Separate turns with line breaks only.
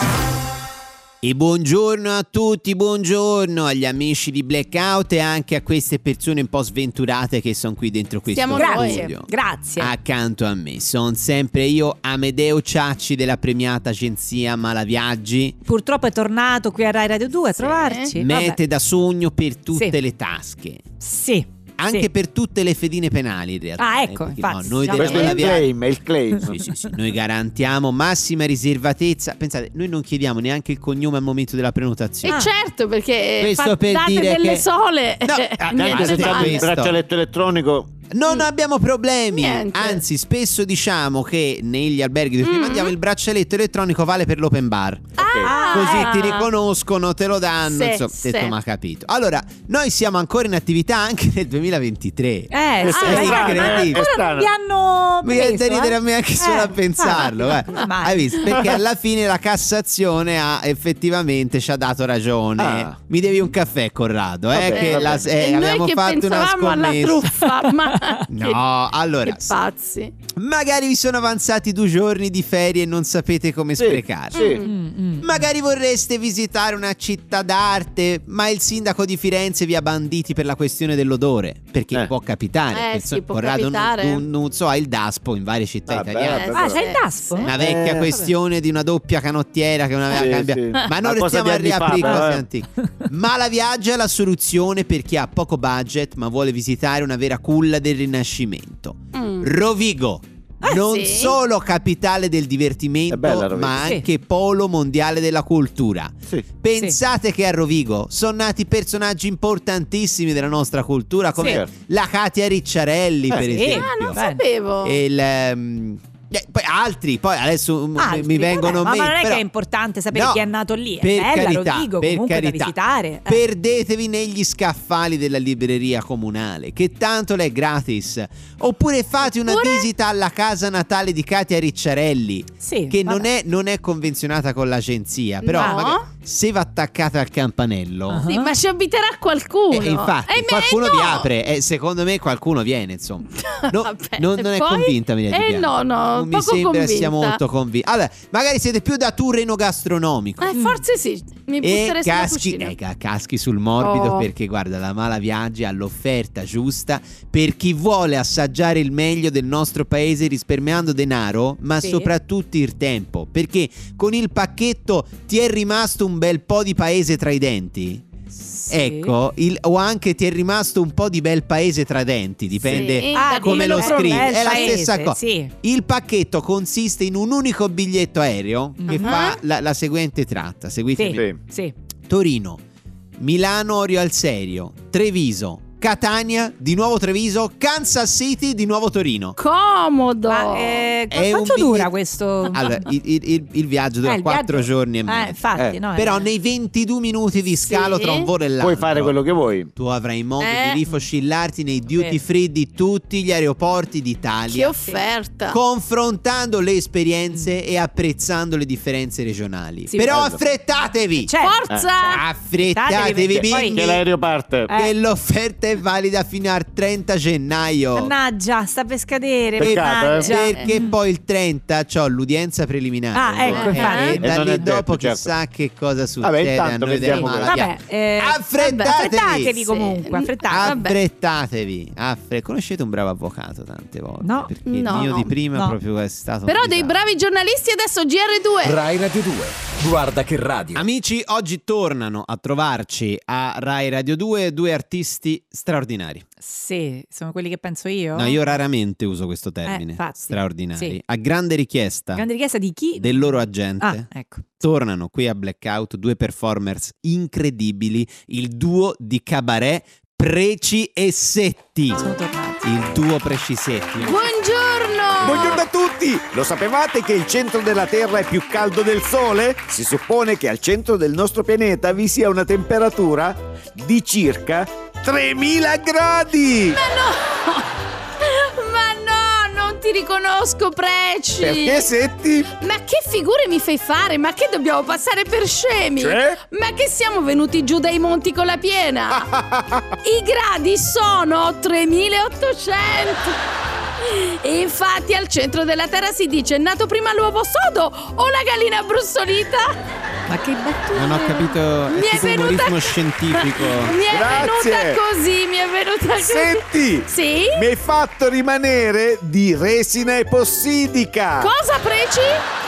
E buongiorno a tutti, buongiorno agli amici di Blackout e anche a queste persone un po' sventurate che sono qui dentro questo
Siamo noi.
Grazie,
studio.
grazie.
Accanto a me sono sempre io, Amedeo Ciacci della premiata agenzia Malaviaggi,
Purtroppo è tornato qui a Rai Radio 2 a trovarci.
mete
Vabbè.
da sogno per tutte
Sì.
le tasche.
Sì.
Anche
sì.
per tutte le fedine penali in realtà.
Ah,
eh,
ecco,
perché
infatti,
no, noi
già
della
Questo è il
Malaviaggi
claim, è il claim.
Sì, sì, sì, noi garantiamo massima riservatezza. Pensate, noi non chiediamo neanche il cognome al momento della
E
ah.
prenotazione.
certo, perché
Questo
fa-
per
date
dire
delle
che-
sole. Eh,
No, ah,
Niente
no, aspetta,
male.
il
questo.
braccialetto elettronico
Non abbiamo problemi.
Mm. Niente.
Anzi, spesso diciamo che negli alberghi dove
Mm.
mandiamo il braccialetto elettronico vale per l'open bar.
Ah,
Così ti riconoscono, te lo danno.
Sì,
insomma,
sì.
detto, ma capito. Allora, noi siamo ancora in attività anche nel 2023.
Eh, sì,
Questo
è
eh,
strano,
ancora
eh, è
strano.
non vi hanno
Mi viene da
preso,
ridere
eh?
a me anche solo
Eh,
a pensarlo.
ah,
eh.
come mai?
Hai visto? Perché alla fine la Cassazione ha effettivamente ci ha dato ragione.
Ah.
Mi devi un caffè, Corrado. eh,
Vabbè,
che
vabbè.
la- eh,
E noi
abbiamo
che
fatto una
pensavamo alla
scommessa.
truffa, ma-
No, allora, eh,
che pazzi.
magari vi sono avanzati due giorni di ferie e non sapete come
Sì,
sprecarli.
sì.
Mm, mm.
Magari vorreste visitare una città d'arte, ma il sindaco di Firenze vi ha banditi per la questione dell'odore. Perché
Eh.
può capitare.
Eh,
Perso-
sì, può
Corrado Nu-
capitare.
Nu- Nuzzo ha il DASPO in varie città
Vabbè,
Eh,
italiane.
vabbè,
Ah,
vabbè.
c'è il DASPO?
Una vecchia
Eh,
questione di una doppia canottiera che non aveva
Sì,
cambiato.
sì.
Ma
Ma
non
cosa
restiamo a
di anni fa,
riaprire
però,
cose
eh.
antiche. Ma la viaggia è la soluzione per chi ha poco budget ma vuole visitare una vera culla del Rinascimento.
Mm.
Rovigo.
Eh,
non
sì.
solo capitale del divertimento,
È bella Rovigo.
ma
Sì.
anche polo mondiale della cultura.
Sì.
Pensate che a Rovigo sono nati personaggi importantissimi della nostra cultura, come
Certo.
la Katia Ricciarelli,
Eh,
per
sì.
esempio.
Ah, non
Bene.
sapevo.
E il, ehm, eh, poi altri, poi adesso mm,
Altri,
mi vengono
vabbè,
a
ma
mente,
non è
però-
che è importante sapere
No,
chi è nato lì. È
per
bella,
carità,
Rovigo,
per
comunque
carità.
da visitare. Eh.
Perdetevi negli scaffali della libreria comunale, che tanto le è gratis. Oppure fate una
Oppure-
visita alla casa natale di Katia Ricciarelli,
Sì,
che
vabbè.
non è, non è convenzionata con l'agenzia, però
No.
magari se va attaccata al campanello.
Ah.
Sì, ma ci abiterà qualcuno.
E, e eh? infatti,
Eh, ma-
qualcuno
eh,
vi
no.
apre. E secondo me qualcuno viene, insomma. No,
Vabbè,
non, non
e
è
poi?
convinta, Maria Di
Eh,
Biagio.
no, no,
Non mi
poco
sembra sia
convinta.
molto convinta. Allora, magari siete più da tour enogastronomico.
Mm.
Eh, forse sì, mi
E
butterei sulla
caschi,
cucina.
eh, ca- caschi sul morbido
Oh.
perché guarda la Mala Viaggi ha l'offerta giusta per chi vuole assaggiare il meglio del nostro paese risparmiando denaro ma
Sì.
soprattutto il tempo perché con il pacchetto ti è rimasto un bel po' di paese tra i denti
Sì.
Ecco, il- o anche ti è rimasto un po' di bel paese tra i denti, dipende.
Sì.
Ah,
da
come lo
dimmelo
scrivi,
proprio,
è la
paese,
stessa cosa.
Sì.
Il pacchetto consiste in un unico biglietto aereo che
Mhm.
fa la, la seguente tratta. Seguitemi.
Sì.
Sì.
Sì.
Torino, Milano, Orio al Serio, Treviso, Catania, di nuovo Treviso, Kansas City, di nuovo Torino.
Comodo.
Ma eh,
È un
quanto
biglietto-
dura questo?
Allora, il, il- il- il viaggio dura
Oh. Eh, il
4
viaggio-
giorni e
Eh,
mezzo.
infatti,
Eh,
no,
Però
eh.
nei 22 minuti di scalo
Sì.
tra un volo e l'altro
Puoi fare quello che vuoi.
Tu avrai modo
Eh.
di rifoscillarti nei duty
Vero.
free di tutti gli aeroporti
che
d'Italia,
offerta.
confrontando le esperienze e apprezzando le differenze regionali.
Sì,
Però
bello.
affrettatevi!
Cioè,
Forza!
Eh, certo, Affrettatevi,
Poi-
Che
bimbi!
l'aereo parte.
Eh.
Che l'offerta è è valida fino al 30 gennaio.
Mannaggia, sta per scadere.
Peccato, eh.
mannaggia.
Perché poi il 30 ho l'udienza preliminare. Eh,
Ah, ecco, infatti.
E
E
da
non è
lì
detto,
dopo
certo.
chissà che cosa succede
Vabbè,
a
intanto
noi dei
vediamo
malapiani.
Vabbè,
Affrettatevi!
eh,
Ah.
vabbè, affrettatevi
Sì.
comunque, affrettatevi.
vabbè.
Affrettatevi, affre- conoscete un bravo avvocato tante volte?
No.
perché
No,
il mio
no,
di prima
no.
proprio è stato.
Però
un
dei
disastro.
bravi giornalisti adesso GR2.
Rai Radio 2. Guarda che radio.
Amici, oggi tornano a trovarci a Rai Radio 2 due artisti straordinari.
Sì, sono quelli che penso io.
No, io raramente uso questo termine.
Oh. Eh, infatti.
straordinari.
Sì.
A grande richiesta
Grande richiesta di chi?
del loro agente.
Ah, ecco.
Tornano qui a Blackout due performers incredibili, il duo di cabaret Preci e Setti.
Sono tornati.
Il duo Preci Setti.
Buongiorno.
Buongiorno a tutti! Lo sapevate che il centro della Terra è più caldo del Sole? Si suppone che al centro del nostro pianeta vi sia una temperatura di circa 3000 gradi!
Ma no, non ti riconosco, Preci.
Perché setti?
Ma che figure mi fai fare? Ma che dobbiamo passare per scemi?
Cioè?
Ma che siamo venuti giù dai monti con la piena? I gradi sono 3800. E infatti al centro della terra si dice è nato prima l'uovo sodo o la gallina brustolita?
Ma che battuta.
Non ho capito,
Mi
è
è
tipo un
venuta
umorismo scientifico.
Mi è
Grazie.
venuta così, mi è venuta così.
Setti!
Sì?
Mi hai fatto rimanere di resina epossidica!
Cosa preci?